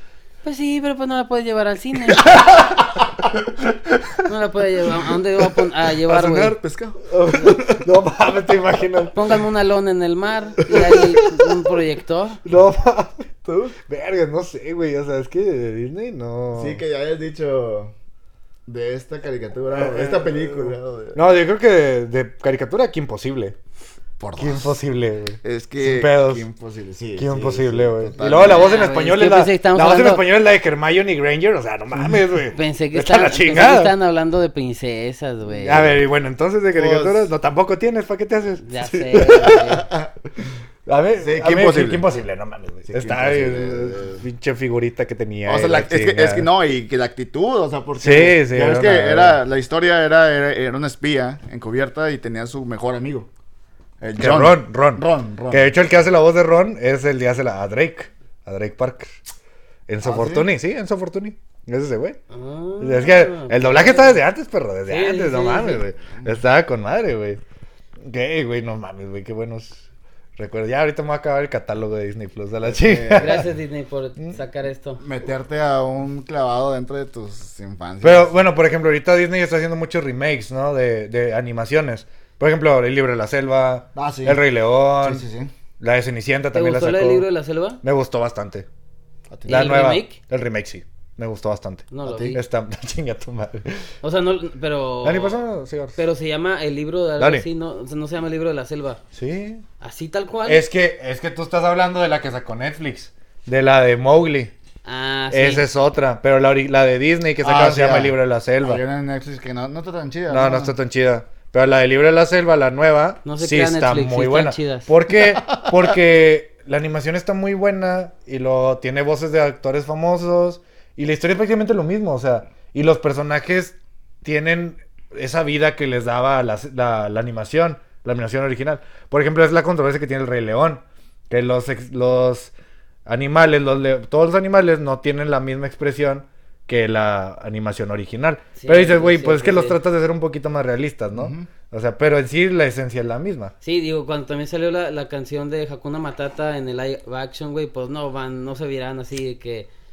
Pues sí, pero pues no la puedes llevar al cine. no la puedes llevar. ¿A dónde voy a, pon- a Para llevar, güey? cenar pescado. No mames, te imaginas. Pónganme una lona en el mar y ahí un proyector. No mames, tú. Verga, no sé, güey. O sea, es que de Disney no. Sí, que ya habías dicho de esta caricatura, de esta película. de- No, yo creo que de, de caricatura, que imposible. Por Que dos. imposible, güey. Es Sin que. pedos. Qué imposible, sí. Qué sí, imposible, sí, güey. y totalmente. luego la voz en Ah, español güey, yo es la. pensé que La estábamos voz en hablando- español es la de Hermione Granger. O sea, no mames, güey. Pensé que, Está estaban, la pensé que chingada. estaban hablando de princesas, güey. A ver, y bueno, entonces de caricaturas, Pues- no tampoco tienes, ¿para qué te haces? Ya sé, güey. A ver, Sí, a qué mí- imposible. qué imposible, no mames, güey. Sí, qué Está imposible. eh, pinche figurita que tenía. O sea, eh, la- la es, que, es chingada. que no, y que la actitud, o sea, porque. Sí, sí, Ya era ves que una- era, la historia era, era, era una espía encubierta y tenía su mejor amigo. El Que Ron, Ron. Ron, Ron. Que de hecho el que hace la voz de Ron es el que hace la a Drake, a Drake Parker. Enzo ¿Ah, Fortuny, sí, Enzo Fortuny. Es ese güey. Ah, Es que el doblaje está desde antes, perro, desde Sí, antes, no sí, mames, sí. güey. Estaba con madre, güey. Qué, güey, no mames, güey, qué buenos recuerdos. Ya ahorita me va a acabar el catálogo de Disney Plus de la chica. Gracias, Disney, por sacar esto. Mm, Meterte a un clavado dentro de tus infancias. Pero bueno, por ejemplo, ahorita Disney está haciendo muchos remakes, ¿no? De, de animaciones. Por ejemplo, El libro de la selva, Ah, sí. El Rey León, Sí, sí, sí. la de Cenicienta ¿Te también la gustó sacó. la del libro de la selva? Me gustó bastante. A ti. La ¿El nueva. Ah, remake? El remake sí. Me gustó bastante. No ¿A lo ti? vi. Está chinga tu madre. O sea, no, pero... ¿La animación, señor? Pero se llama el libro de algo pues, Dani. así, no, o sea, no se llama el libro de la selva. Sí. Así tal cual. Es que, es que tú estás hablando de la que sacó Netflix. De la de Mowgli. Ah, sí. Esa es otra. Pero la, ori- la de Disney que sacaron Ah, sí, se llama ah. El libro de la selva. Había una en Netflix que no, no está tan chida. No, no está tan chida. Pero la de Libre de la Selva, la nueva, No se sí crea está Netflix, sí muy están buena. chidas. ¿Por qué? Porque la animación está muy buena y lo tiene voces de actores famosos y la historia es prácticamente lo mismo, o sea, y los personajes tienen esa vida que les daba la, la- la animación, la animación original. Por ejemplo, es la controversia que tiene el Rey León, Que los, ex- los animales, los le- todos los animales no tienen la misma expresión que la animación original. Sí, pero dices, güey, sí, pues es que sí, los sí. tratas de hacer un poquito más realistas, ¿no? Ujú. O sea, pero en sí la esencia es la misma. Sí, digo, cuando también salió la, la canción de Hakuna Matata en el live action, güey, pues no van, no se vieran así de que